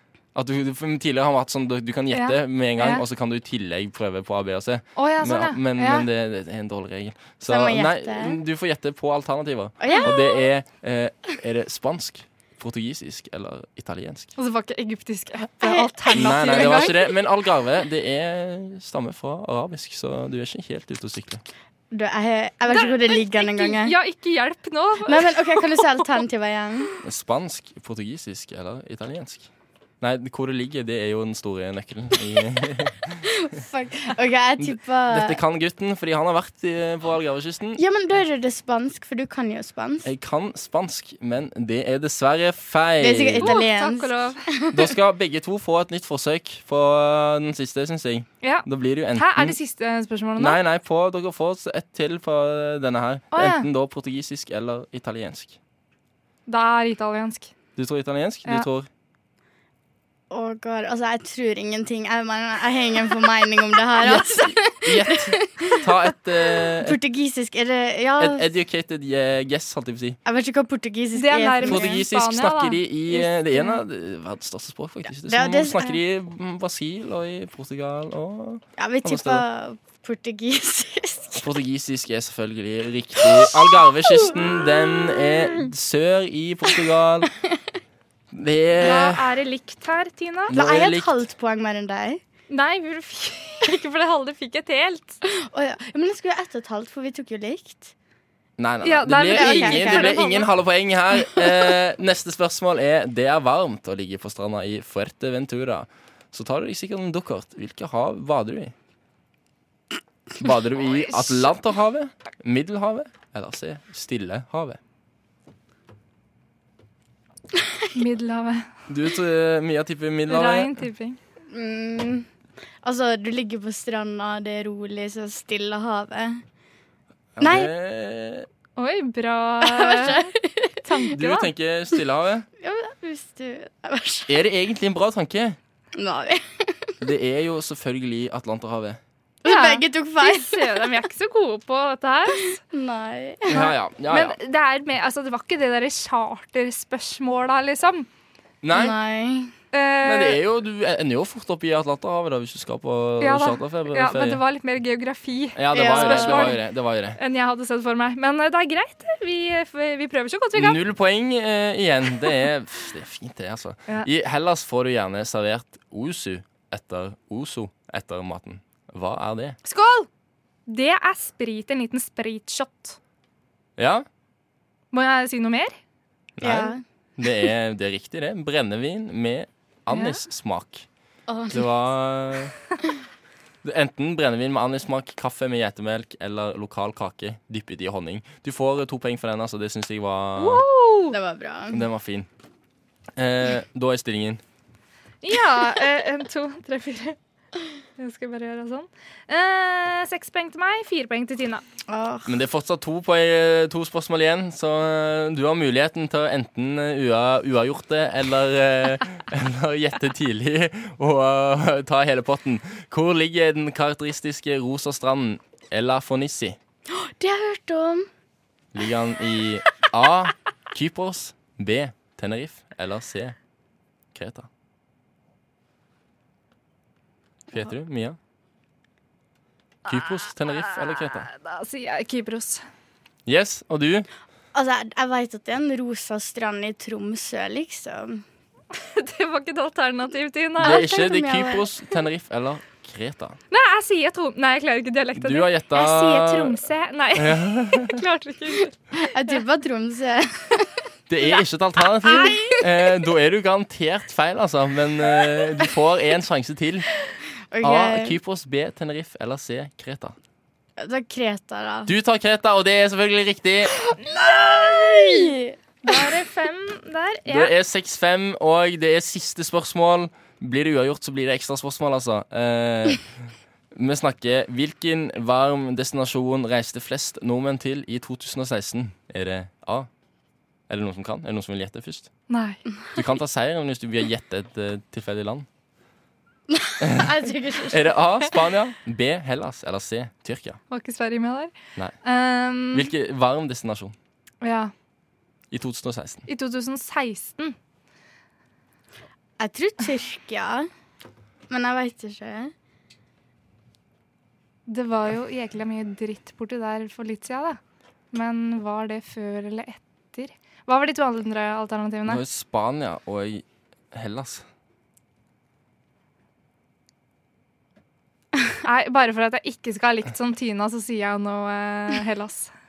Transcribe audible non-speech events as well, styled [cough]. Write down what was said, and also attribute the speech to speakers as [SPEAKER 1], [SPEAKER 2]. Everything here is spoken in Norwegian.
[SPEAKER 1] at du, for tidligere har vi hatt sånn du, du kan gjette
[SPEAKER 2] Ja.
[SPEAKER 1] med en gang,
[SPEAKER 2] Ja.
[SPEAKER 1] og så kan du i tillegg prøve på A, B og C.
[SPEAKER 2] Å ja, sånn,
[SPEAKER 1] Men,
[SPEAKER 2] ja.
[SPEAKER 1] men,
[SPEAKER 2] ja.
[SPEAKER 1] men det, det er en dårlig regel. Så,
[SPEAKER 3] Så jeg må
[SPEAKER 1] nei,
[SPEAKER 3] gjette?
[SPEAKER 1] du får gjette på alternativer.
[SPEAKER 3] Å, ja.
[SPEAKER 1] Og det er eh, Er det spansk, portugisisk eller italiensk?
[SPEAKER 2] Og så Altså, var ikke egyptisk et
[SPEAKER 3] Nei,
[SPEAKER 2] alternativ
[SPEAKER 1] Nei, nei, det var ikke
[SPEAKER 2] engang.
[SPEAKER 1] det. Men algarve det er stammer fra arabisk, så du er ikke helt ute å sykle.
[SPEAKER 3] Du, jeg, jeg vet ikke hvor det ligger den gangen.
[SPEAKER 2] Ja, ikke hjelp nå.
[SPEAKER 3] Nei, men ok, Kan du si alternativer igjen?
[SPEAKER 1] Spansk, portugisisk eller italiensk? Nei, hvor det ligger, det er jo den store nøkkelen.
[SPEAKER 2] [laughs]
[SPEAKER 1] I,
[SPEAKER 3] Fuck. Ok, jeg
[SPEAKER 1] dette
[SPEAKER 3] tipper
[SPEAKER 1] kan gutten, fordi han har vært i- på algarvekysten.
[SPEAKER 3] Ja, men Da er det det spansk, for du kan jo spansk.
[SPEAKER 1] Jeg kan spansk, men det er dessverre feil.
[SPEAKER 3] Det er sikkert
[SPEAKER 2] Å,
[SPEAKER 3] Italiensk.
[SPEAKER 2] takk og lov.
[SPEAKER 1] Da skal begge to få et nytt forsøk på eh, den siste, syns jeg.
[SPEAKER 2] Ja.
[SPEAKER 1] Da blir det jo enten
[SPEAKER 2] Her er det siste spørsmålet nå.
[SPEAKER 1] Nei, nei, på, dere får et til på denne her.
[SPEAKER 2] Å, ja.
[SPEAKER 1] Enten da portugisisk eller italiensk.
[SPEAKER 2] Det er italiensk.
[SPEAKER 1] Du tror italiensk?
[SPEAKER 2] Ja.
[SPEAKER 1] Du tror
[SPEAKER 3] Å, God. Altså, jeg tror ingenting. Jeg, mener, jeg har ingen formening om det
[SPEAKER 2] [laughs]
[SPEAKER 3] her. Altså.
[SPEAKER 1] Gjett! Ta et, eh, et,
[SPEAKER 3] Portugisisk er det Ja,
[SPEAKER 1] et educated eh, guess, holdt jeg på å si.
[SPEAKER 3] jeg vet ikke hva portugisisk
[SPEAKER 2] Det er nærmere.
[SPEAKER 3] for noe.
[SPEAKER 1] Portugisisk
[SPEAKER 2] Spania,
[SPEAKER 1] snakker
[SPEAKER 2] da.
[SPEAKER 1] de i eh, Det er en av verdens største språk, faktisk. Det,
[SPEAKER 3] Ja,
[SPEAKER 1] som
[SPEAKER 3] det- eh.
[SPEAKER 1] snakker de i mm, Brasil og i Portugal og
[SPEAKER 3] Ja, vi
[SPEAKER 1] Alle
[SPEAKER 3] tipper portugisisk.
[SPEAKER 1] Portugisisk er selvfølgelig riktig. Algarvekysten, den er sør i Portugal. Det
[SPEAKER 2] Da
[SPEAKER 1] er
[SPEAKER 2] er det likt her, Tina.
[SPEAKER 1] Nå
[SPEAKER 3] Da er
[SPEAKER 1] er
[SPEAKER 3] jeg
[SPEAKER 1] likt.
[SPEAKER 3] et halvt poeng mer enn deg.
[SPEAKER 2] Nei, for du fikk [laughs] ikke for det halve fikk et helt.
[SPEAKER 3] Å, ja. Ja, Men jeg skulle ha ett og et halvt, for vi tok jo likt.
[SPEAKER 1] Nei, nei, nei.
[SPEAKER 2] Ja,
[SPEAKER 1] det,
[SPEAKER 2] nei,
[SPEAKER 1] blir
[SPEAKER 3] men- ok,
[SPEAKER 1] ingen,
[SPEAKER 3] ok.
[SPEAKER 1] det blir ingen halve poeng her. Eh, neste spørsmål er Det er varmt å ligge på stranda i Fuerteventura. Så tar du deg sikkert en dukkert. Hvilke hav bader du i? Bader du i Atlanterhavet, Middelhavet eller C. Stillehavet?
[SPEAKER 2] Middelhavet.
[SPEAKER 1] Du tror Mia tipper
[SPEAKER 2] Rein
[SPEAKER 1] Middelhavet.
[SPEAKER 2] tipping.
[SPEAKER 3] Mm. Altså, du ligger på stranda, det er rolig, så stille havet. Nei.
[SPEAKER 1] det-
[SPEAKER 2] Oi, bra tanke,
[SPEAKER 1] Du
[SPEAKER 2] da.
[SPEAKER 1] tenker Stillehavet.
[SPEAKER 3] Ja, men hvis du sånn, Vær så
[SPEAKER 1] Er det egentlig en bra tanke?
[SPEAKER 3] snill.
[SPEAKER 1] Det er jo selvfølgelig Atlanterhavet.
[SPEAKER 2] Ja.
[SPEAKER 3] Begge tok
[SPEAKER 2] Fy
[SPEAKER 3] feil.
[SPEAKER 2] søren, vi er ikke så gode på dette her.
[SPEAKER 3] Nei.
[SPEAKER 1] Ja, ja. ja, ja.
[SPEAKER 2] Men det, er mer- altså, det var ikke det derre charterspørsmåla, liksom.
[SPEAKER 1] Nei. Men det
[SPEAKER 2] Eh,
[SPEAKER 1] er jo, du ender jo fort opp i Atlanterhavet da, hvis du skal på
[SPEAKER 2] Ja da.
[SPEAKER 1] charterferie.
[SPEAKER 2] ja, men det var litt mer geografi
[SPEAKER 1] Ja, det
[SPEAKER 3] Ja.
[SPEAKER 1] var jo det. det,
[SPEAKER 2] Spørsmål.
[SPEAKER 1] var jo det, det, var jo det.
[SPEAKER 2] enn jeg hadde sett for meg. Men eh, det er greit. Vi, eh, vi prøver så godt vi kan.
[SPEAKER 1] Null poeng eh, igjen. Det er, [laughs] pff, det er fint, det, altså.
[SPEAKER 2] Ja.
[SPEAKER 1] I Hellas får du gjerne servert osu etter oso etter maten. Hva er det?
[SPEAKER 2] Skål! Det er sprit. En liten spritshot.
[SPEAKER 1] Ja,
[SPEAKER 2] Må jeg si noe mer?
[SPEAKER 1] Nei. det er, det er riktig, det. Brennevin med annissmak.
[SPEAKER 3] Ja. Å,
[SPEAKER 1] Det var [laughs] Enten brennevin med anissmak, kaffe med geitemelk eller lokal kake dyppet i honning. Du får to poeng for den, altså. Det syns jeg var
[SPEAKER 3] Det var bra.
[SPEAKER 1] Den var fin. Eh, da er stillingen
[SPEAKER 2] Ja. eh, En, to, tre, fire. Jeg skal bare gjøre sånn. Eh, seks poeng til meg, fire poeng til Tina.
[SPEAKER 3] Åh,
[SPEAKER 1] Men det er fortsatt to, på, eh, to spørsmål igjen, så eh, du har muligheten til å enten eh, ua, uavgjort det eller, eh, [laughs] eller gjette tidlig og eh, ta hele potten. Hvor ligger den karakteristiske rosa stranden Ella Fonissi?
[SPEAKER 3] det har jeg hørt om.
[SPEAKER 1] Ligger den i A. Kypros, B. Tenerife eller C. Kreta? Hva heter du, Mia? Kypros, Tenerife eller Kreta?
[SPEAKER 2] Eh, Da sier jeg Kypros.
[SPEAKER 1] Yes, og du?
[SPEAKER 3] Altså, jeg- jeg veit at det er en rosa strand i Tromsø, liksom.
[SPEAKER 2] [laughs] Det var ikke et alternativ, Tina.
[SPEAKER 1] Det er ikke
[SPEAKER 3] tenkte
[SPEAKER 1] det er
[SPEAKER 3] meg over.
[SPEAKER 1] Kypros, Tenerife eller Kreta.
[SPEAKER 2] Nei, jeg sier Trom... Nei, jeg klarer ikke dialekta
[SPEAKER 1] Du har gjetta
[SPEAKER 2] Jeg sier Tromsø. Nei, [laughs] jeg klarte ikke.
[SPEAKER 3] Jeg tippa Tromsø.
[SPEAKER 1] Det er ikke et alternativ. Eh, da er du garantert feil, altså. Men eh, du får én sjanse til. A.
[SPEAKER 3] Ok,
[SPEAKER 1] Kypros, B. Tenerife eller C. Kreta.
[SPEAKER 3] Da Kreta, da.
[SPEAKER 1] Du tar Kreta, og det er selvfølgelig riktig.
[SPEAKER 3] Nei!
[SPEAKER 2] Da er det fem der.
[SPEAKER 1] Det
[SPEAKER 2] Ja.
[SPEAKER 1] er 6-5, og det er siste spørsmål. Blir det uavgjort, så blir det ekstra spørsmål, altså. Eh, vi snakker Hvilken varm destinasjon reiste flest nordmenn til i 2016? Er det A? Er det noen som kan? Er det noen som vil gjette først?
[SPEAKER 2] Nei.
[SPEAKER 1] Du kan ta seieren hvis du vil gjette et eh, tilfeldig land.
[SPEAKER 3] Jeg tror ikke
[SPEAKER 1] Er det A. Spania, B. Hellas eller C. Tyrkia?
[SPEAKER 2] Var ikke Sverige med der?
[SPEAKER 1] Nei.
[SPEAKER 2] Um,
[SPEAKER 1] Hvilken varm destinasjon
[SPEAKER 2] Ja.
[SPEAKER 1] i 2016?
[SPEAKER 2] I 2016.
[SPEAKER 3] Jeg tror Tyrkia, men jeg veit ikke.
[SPEAKER 2] Det var jo jækla mye dritt borti der for litt siden, da. Men var det før eller etter? Hva var de to andre
[SPEAKER 1] Det
[SPEAKER 2] alternativene?
[SPEAKER 1] var Spania og Hellas.
[SPEAKER 2] Nei, Bare for at jeg ikke skal ha likt som Tina, så sier jeg nå eh, Hellas.